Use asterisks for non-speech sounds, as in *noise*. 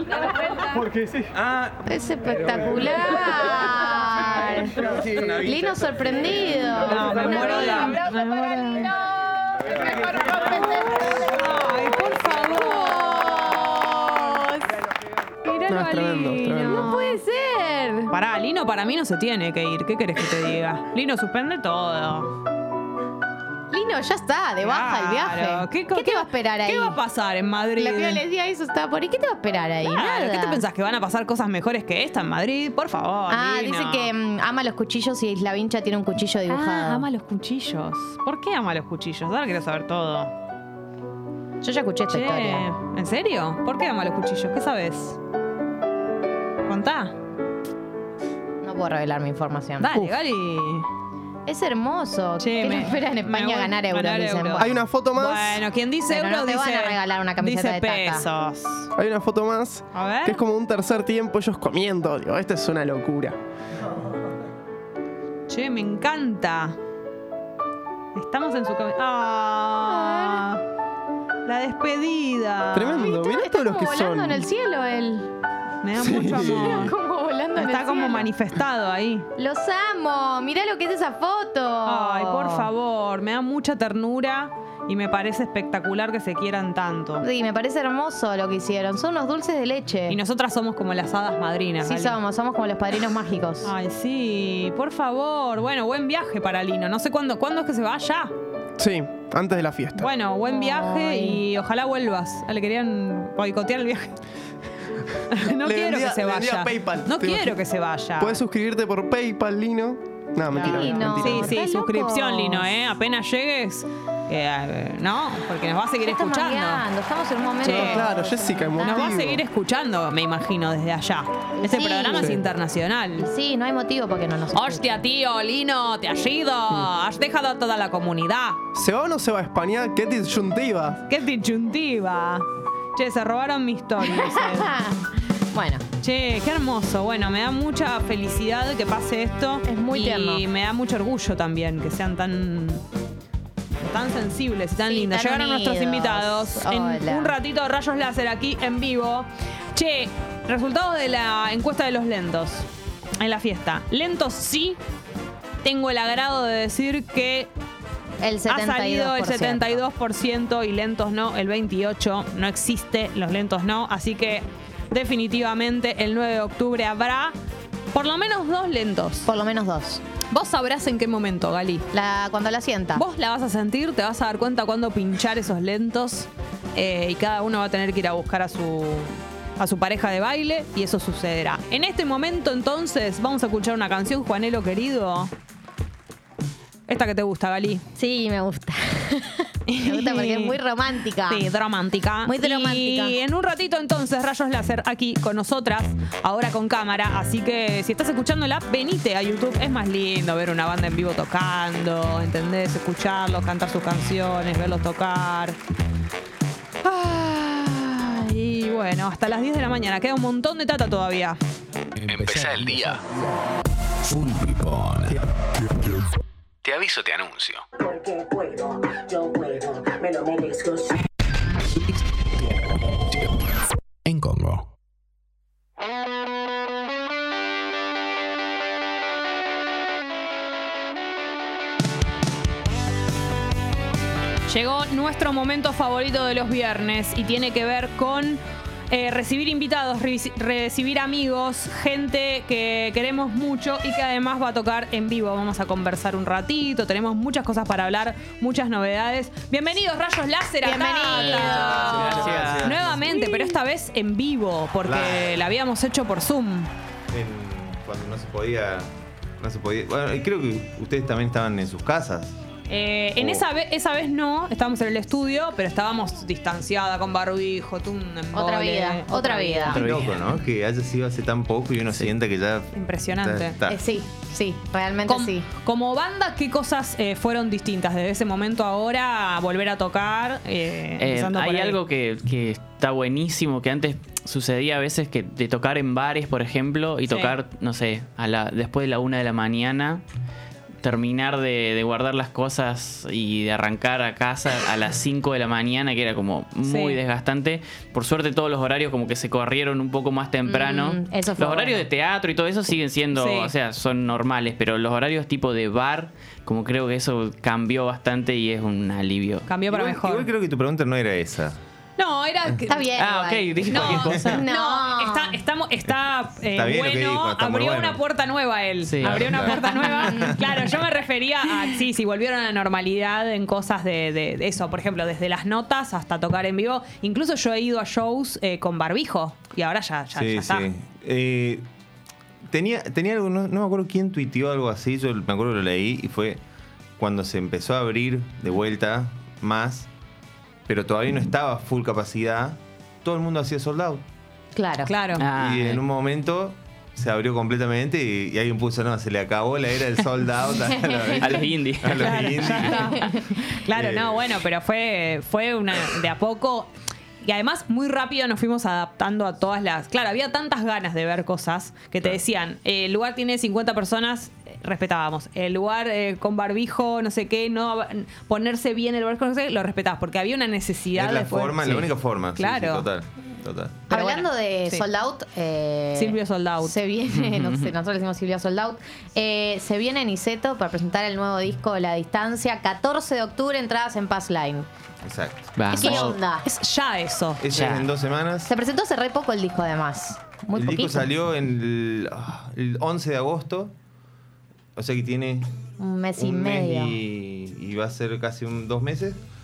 Porque sí. Ah, *laughs* Es espectacular. Lino sorprendido. No, me muero de hambre. Me muero de hambre. Ay, por favor. Míralo No, es a tremendo, es tremendo. Lino. Puede ser. Pará, Lino para mí no se tiene que ir. ¿Qué querés que te diga? Lino suspende todo. Lino, ya está, de baja el viaje. Claro, ¿Qué, te va a esperar ahí? ¿Qué va a pasar en Madrid? La piba le decía eso, estaba por ahí. ¿Qué te va a esperar ahí? Claro, Nada. ¿Qué te pensás? ¿Que van a pasar cosas mejores que esta en Madrid? Por favor. Ah, Lino. dice que mm, ama los cuchillos y Isla Vincha tiene un cuchillo Ah, dibujado. ama los cuchillos. ¿Por qué ama los cuchillos? Ahora quiero saber todo. Yo ya escuché esta Che, historia. ¿En serio? ¿Por qué ama los cuchillos? ¿Qué sabes? Contá. No puedo revelar mi información. Dale, Uf. Gali. Es hermoso. Che, ¿Qué me- le espera en me España voy- ganar euros? ganar dicen. euros. Bueno. Hay una foto más. Bueno, quien dice Pero no euros te van a dice- regalar una camiseta dice de Tata. pesos. Hay una foto más. A ver. Que es como un tercer tiempo ellos comiendo. Digo, esta es una locura. Che, me encanta. Estamos en su cami- Ah, la despedida. Tremendo. Mirá todos los que Como volando son. en el cielo él. Me da Sí. *laughs* mucho amor. *laughs* Como volando en el Está como cielo. manifestado ahí. Los amo. Mirá lo que es esa foto. Ay, Oh. por favor, me da mucha ternura y me parece espectacular que se quieran tanto. Sí, me parece hermoso lo que hicieron. Son unos dulces de leche. Y nosotras somos como las hadas madrinas. Sí Gali. somos, somos como los padrinos mágicos. Ay, sí, por favor. Bueno, buen viaje para Lino. No sé cuándo, cuándo es que se vaya. Sí, antes de la fiesta. Bueno, buen viaje y ojalá vuelvas. Ah, Le querían boicotear el viaje. *laughs* no Le quiero vendía- que se le vendía vaya. PayPal, no te quiero imagino. que se vaya. Puedes suscribirte por PayPal, Lino. No, mentira. Claro. mentira, Sí, mentira. sí, suscripción, locos. Lino, ¿eh? Apenas llegues, que, eh, ¿no? Porque nos va a seguir Estás escuchando. mangueando, estamos en un momento- Claro, Jessica, Nos va a emotivo. seguir escuchando, me imagino, desde allá. Este Sí. programa es Sí. internacional. Sí, no hay motivo porque no nos. Hostia, tío, Lino, te has ido. Has dejado a toda la comunidad. ¿Se va o no se va a España? ¡Qué disyuntiva! ¡Qué disyuntiva! Che, se robaron eh. mi historia. *laughs* *laughs* bueno. Che, qué hermoso. Bueno, me da mucha felicidad que pase esto. Es muy y tierno. me da mucho orgullo también que sean tan tan sensibles y tan lindas. tan Llegaron nuestros unidos. invitados en Hola. un ratito Rayos Láser aquí en vivo. Che, resultados de la encuesta de los lentos en la fiesta. Lentos sí. Tengo el agrado de decir que El ha salido el 72%. 72% y lentos no, el 28%. No existe, los lentos no. Así que definitivamente el 9 de octubre habrá por lo menos dos lentos. Por lo menos dos. Vos sabrás en qué momento, Gali. La, cuando la sienta. Vos la vas a sentir, te vas a dar cuenta cuándo pinchar esos lentos eh, y cada uno va a tener que ir a buscar a su a su pareja de baile y eso sucederá. En este momento entonces vamos a escuchar una canción, Juanelo querido. Esta que te gusta, Gali. Sí, me gusta. *laughs* Me gusta porque es muy romántica. *laughs* Sí, romántica. Muy romántica. Y en un ratito entonces Rayos Láser aquí con nosotras, ahora con cámara. Así que si estás escuchando la, venite a YouTube. Es más lindo ver una banda en vivo tocando, ¿entendés? Escucharlos, cantar sus canciones, verlos tocar. Ah, y bueno, hasta las 10 de la mañana. Queda un montón de tata todavía. Empezá el día. Full pipón. Te aviso, te anuncio. Porque puedo, yo puedo, me lo merezco. En Congo. Llegó nuestro momento favorito de los viernes y tiene que ver con eh, recibir invitados, revis- recibir amigos, gente que queremos mucho y que además va a tocar en vivo. Vamos a conversar un ratito, tenemos muchas cosas para hablar, muchas novedades. Bienvenidos, Rayos Láser. acá. Gracias, gracias. Nuevamente, pero esta vez en vivo, porque Claro. la habíamos hecho por Zoom. en- cuando no se podía. No se podía. Bueno, y creo que ustedes también estaban en sus casas. Eh, en Oh. esa, ve- esa vez no, estábamos en el estudio, pero estábamos distanciada con barbijo, tú, un Otra embole, vida, otra vida. Qué loco, ¿no? Que haya sido hace tan poco y uno sienta que ya. Impresionante. Está- está. Eh, sí, sí, realmente sí. Como banda, ¿qué cosas eh, fueron distintas desde ese momento a ahora? Volver a tocar. eh, Eh, empezando por hay ahí. algo que, que está buenísimo, que antes sucedía a veces que de tocar en bares, por ejemplo, y Sí. tocar, no sé, a la, después de la una de la mañana, terminar de, de guardar las cosas y de arrancar a casa a las 5 de la mañana, que era como muy Sí. desgastante. Por suerte todos los horarios como que se corrieron un poco más temprano. Mm, eso fue los horarios de bueno. teatro y todo eso siguen siendo, Sí. o sea, son normales, pero los horarios tipo de bar, como creo que eso cambió bastante y es un alivio. Cambió Igual- Igual creo que tu pregunta no era esa. No, era. que- Está bien. Ah, ok, dije No, cualquier cosa. no, está, estamos- está, eh, Está bien lo que bueno. dijo, está muy abrió bueno. una puerta nueva él. Sí. abrió una Claro. puerta *laughs* nueva. claro, yo me refería a sí, sí, volvieron a la normalidad en cosas de, de- de eso. Por ejemplo, desde las notas hasta tocar en vivo. Incluso yo he ido a shows eh, con barbijo y ahora ya, ya, sí, ya está. sí. Eh, tenía, tenía algo, no, no me acuerdo quién tuiteó algo así, yo me acuerdo que lo leí y fue cuando se empezó a abrir de vuelta más, pero todavía Mm. no estaba a full capacidad, todo el mundo hacía sold out. *laughs* Claro. Claro. Ah, Y eh. en un momento se abrió completamente y, y alguien puso, no, se le acabó la era del sold *laughs* out *laughs* a, los- A los indies. A los Claro, indies. ya está. *laughs* Claro, Eh. no, bueno, pero fue, fue una de a poco. Y además muy rápido nos fuimos adaptando a todas las... Claro, había tantas ganas de ver cosas que te decían, eh, el lugar tiene 50 personas, eh, respetábamos. El lugar eh, con barbijo, no sé qué, no ponerse bien el barbijo, no sé qué, lo respetabas, porque había una necesidad Es la de poder- forma, Sí. la única forma. sí, sí, Claro. total, total. Pero Hablando bueno, de sí. Sold Out. eh, Silvio Sold Out. Se *laughs* viene, no sé, nosotros le decimos Silvio Sold Out. Eh, se viene Niceto para presentar el nuevo disco La Distancia, 14 de octubre, entradas en Pass Line. Exacto. ¿Qué onda? Es ya eso. Eso es Ah. en dos semanas. Se presentó hace re poco el disco, además. Muy el poquito. disco salió en el, ah, el 11 de agosto. O sea que tiene Un mes y un mes medio. y, y va a ser casi un, dos meses.